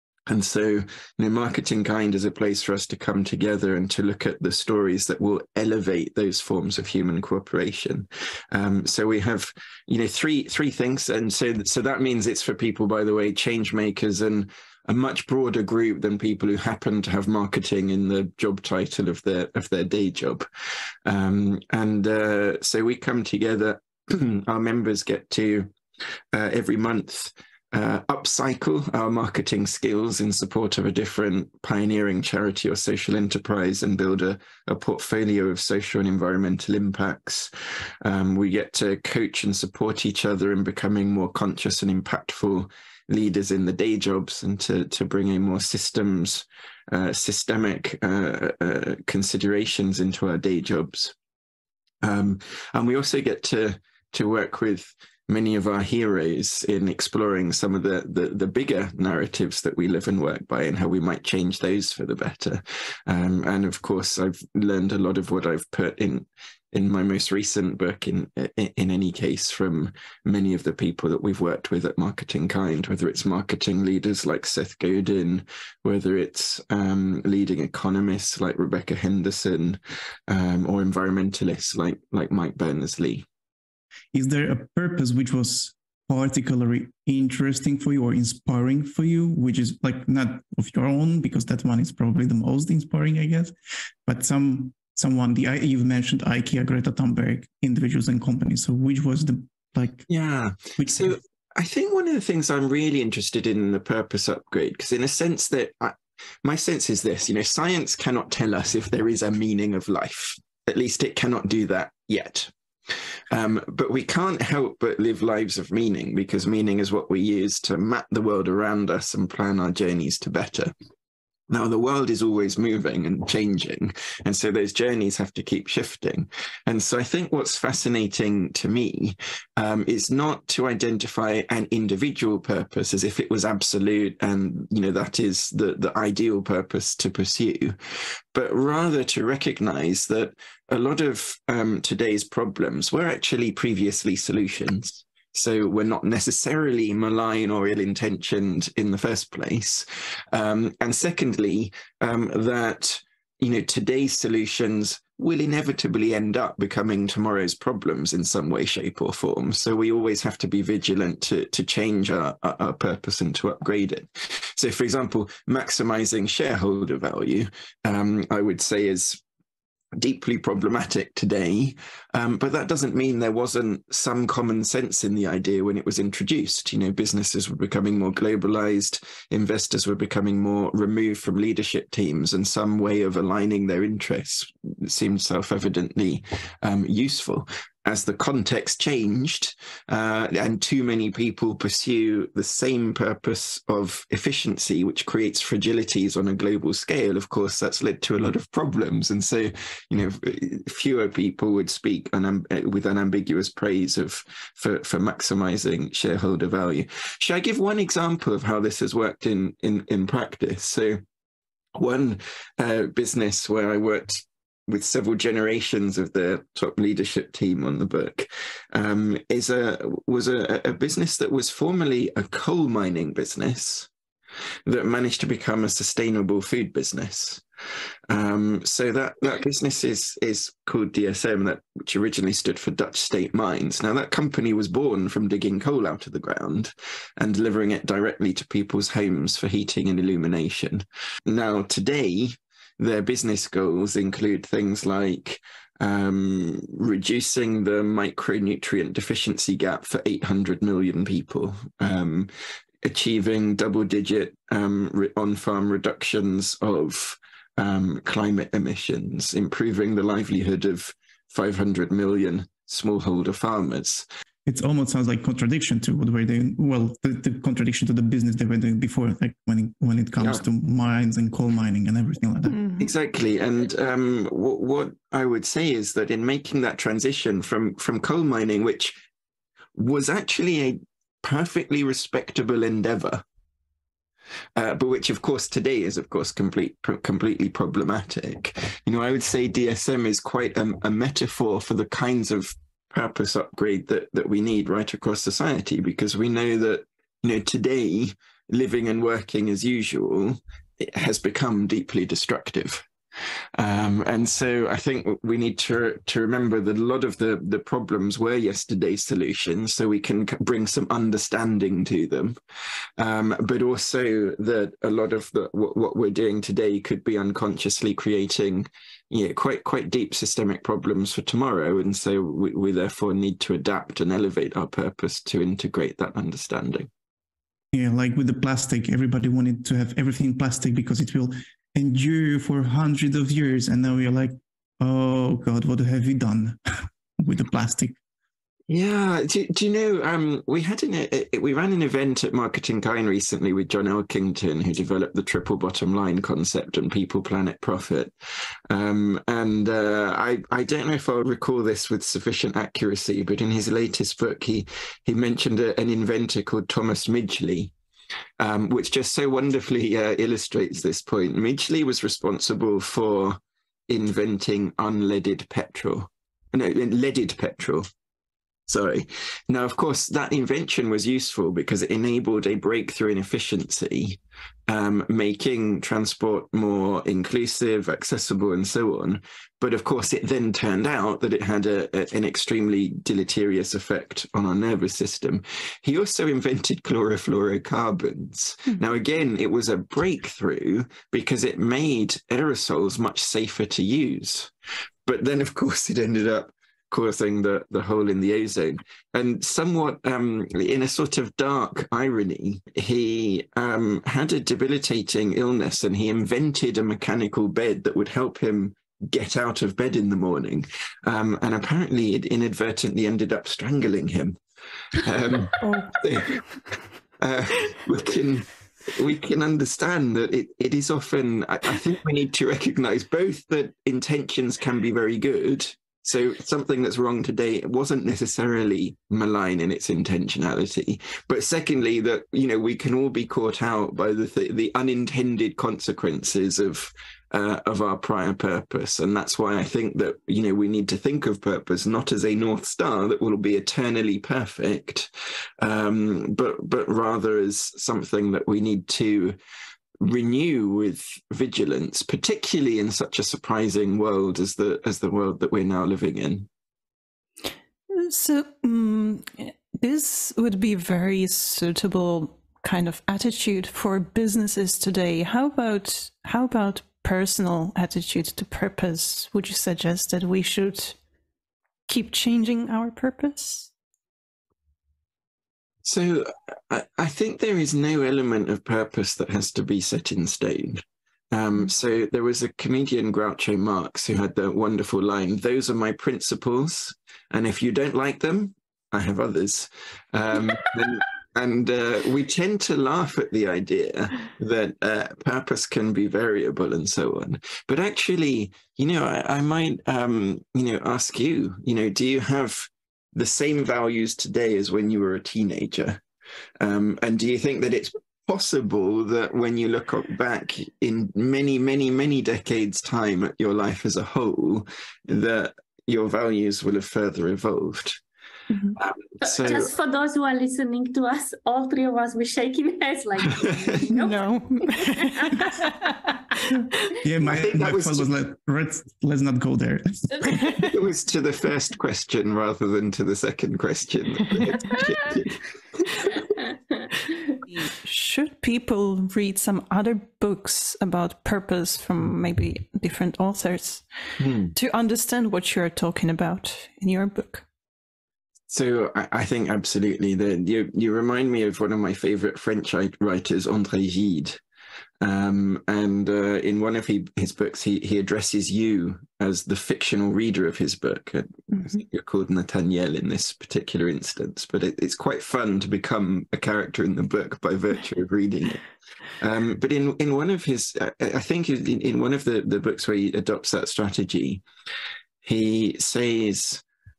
And so, you know, Marketing Kind is a place for us to come together and to look at the stories that will elevate those forms of human cooperation. Um, so we have, you know, three three things, and so so that means it's for people, by the way, change makers and a much broader group than people who happen to have marketing in the job title of their of their day job. Um, and uh, so we come together. our members get to uh, every month uh, upcycle our marketing skills in support of a different pioneering charity or social enterprise and build a, a portfolio of social and environmental impacts. Um, we get to coach and support each other in becoming more conscious and impactful leaders in the day jobs and to, to bring in more systems, uh, systemic uh, uh, considerations into our day jobs. Um, and we also get to, to work with many of our heroes in exploring some of the, the, the bigger narratives that we live and work by and how we might change those for the better. Um, and of course, I've learned a lot of what I've put in in my most recent book in, in, in any case from many of the people that we've worked with at marketing kind whether it's marketing leaders like seth godin whether it's um, leading economists like rebecca henderson um, or environmentalists like like mike berners-lee is there a purpose which was particularly interesting for you or inspiring for you which is like not of your own because that one is probably the most inspiring i guess but some someone the you've mentioned ikea greta thunberg individuals and companies. So which was the like yeah. which so i think one of the things i'm really interested in the purpose upgrade because in a sense that I, my sense is this you know science cannot tell us if there is a meaning of life. At least it cannot do that yet um, but we can't help but live lives of meaning because meaning is what we use to map the world around us and plan our journeys to better. Now, the world is always moving and changing. And so those journeys have to keep shifting. And so I think what's fascinating to me um, is not to identify an individual purpose as if it was absolute and, you know, that is the, the ideal purpose to pursue, but rather to recognize that a lot of um, today's problems were actually previously solutions. So we're not necessarily malign or ill intentioned in the first place. Um, and secondly, um, that you know today's solutions will inevitably end up becoming tomorrow's problems in some way, shape, or form. So we always have to be vigilant to, to change our, our purpose and to upgrade it. So, for example, maximizing shareholder value, um, I would say is deeply problematic today. Um, but that doesn't mean there wasn't some common sense in the idea when it was introduced. You know, businesses were becoming more globalized, investors were becoming more removed from leadership teams, and some way of aligning their interests seemed self evidently um, useful as the context changed uh, and too many people pursue the same purpose of efficiency, which creates fragilities on a global scale, of course, that's led to a lot of problems. And so, you know, fewer people would speak un- with unambiguous praise of for, for maximizing shareholder value. Should I give one example of how this has worked in in, in practice? So one uh, business where I worked with several generations of the top leadership team on the book, um, is a was a, a business that was formerly a coal mining business that managed to become a sustainable food business. Um, so that that business is is called DSM, that which originally stood for Dutch State Mines. Now that company was born from digging coal out of the ground and delivering it directly to people's homes for heating and illumination. Now today, their business goals include things like um, reducing the micronutrient deficiency gap for 800 million people, um, achieving double digit um, on farm reductions of um, climate emissions, improving the livelihood of 500 million smallholder farmers it almost sounds like contradiction to what we're doing. Well, the, the contradiction to the business they were doing before, like when it, when it comes yeah. to mines and coal mining and everything like that. Mm-hmm. Exactly, and um, what, what I would say is that in making that transition from from coal mining, which was actually a perfectly respectable endeavor. Uh, but which, of course, today is, of course, complete, pr- completely problematic. You know, I would say DSM is quite a, a metaphor for the kinds of purpose upgrade that that we need right across society because we know that you know today living and working as usual has become deeply destructive um, and so I think we need to to remember that a lot of the the problems were yesterday's solutions, so we can bring some understanding to them. Um, but also that a lot of the what, what, we're doing today could be unconsciously creating, yeah, quite quite deep systemic problems for tomorrow. And so we, we therefore need to adapt and elevate our purpose to integrate that understanding. Yeah, like with the plastic, everybody wanted to have everything plastic because it will endure for hundreds of years and now you're like oh god what have you done with the plastic? Yeah do, do you know um, we had an we ran an event at marketing kind recently with john elkington who developed the triple bottom line concept and people planet profit. Um, and uh, I, I don't know if i'll recall this with sufficient accuracy but in his latest book he he mentioned a, an inventor called thomas midgley um, which just so wonderfully uh, illustrates this point. Midgley was responsible for inventing unleaded petrol, no, leaded petrol. Sorry. Now, of course, that invention was useful because it enabled a breakthrough in efficiency, um, making transport more inclusive, accessible, and so on. But of course, it then turned out that it had a, a, an extremely deleterious effect on our nervous system. He also invented chlorofluorocarbons. Mm. Now, again, it was a breakthrough because it made aerosols much safer to use. But then, of course, it ended up causing the, the hole in the ozone. And somewhat um, in a sort of dark irony, he um, had a debilitating illness and he invented a mechanical bed that would help him get out of bed in the morning. Um, and apparently it inadvertently ended up strangling him. Um, oh. uh, we can we can understand that it, it is often I, I think we need to recognize both that intentions can be very good so something that's wrong today wasn't necessarily malign in its intentionality, but secondly, that you know we can all be caught out by the th- the unintended consequences of uh, of our prior purpose, and that's why I think that you know we need to think of purpose not as a north star that will be eternally perfect, um, but but rather as something that we need to renew with vigilance, particularly in such a surprising world as the as the world that we're now living in. So um, this would be very suitable kind of attitude for businesses today. How about how about personal attitude to purpose? Would you suggest that we should keep changing our purpose? So I, I think there is no element of purpose that has to be set in stone. Um, so there was a comedian, Groucho Marx, who had the wonderful line, "Those are my principles, and if you don't like them, I have others." Um, and, and uh, we tend to laugh at the idea that uh, purpose can be variable and so on. But actually, you know, I, I might, um, you know, ask you, you know, do you have the same values today as when you were a teenager? Um, and do you think that it's possible that when you look back in many, many, many decades' time at your life as a whole, that your values will have further evolved? Mm-hmm. Um, so, just for those who are listening to us, all three of us were shaking heads like, nope. no. yeah, my, my was, was like, let's, let's not go there. it was to the first question rather than to the second question. Should people read some other books about purpose from maybe different authors hmm. to understand what you're talking about in your book? So I, I, think absolutely. The, you you remind me of one of my favorite French writers, André Gide. Um, and uh, in one of he, his books, he, he addresses you as the fictional reader of his book. Mm-hmm. You're called Nathaniel in this particular instance, but it, it's quite fun to become a character in the book by virtue of reading it. Um, but in, in one of his, I think in, in one of the, the books where he adopts that strategy, he says,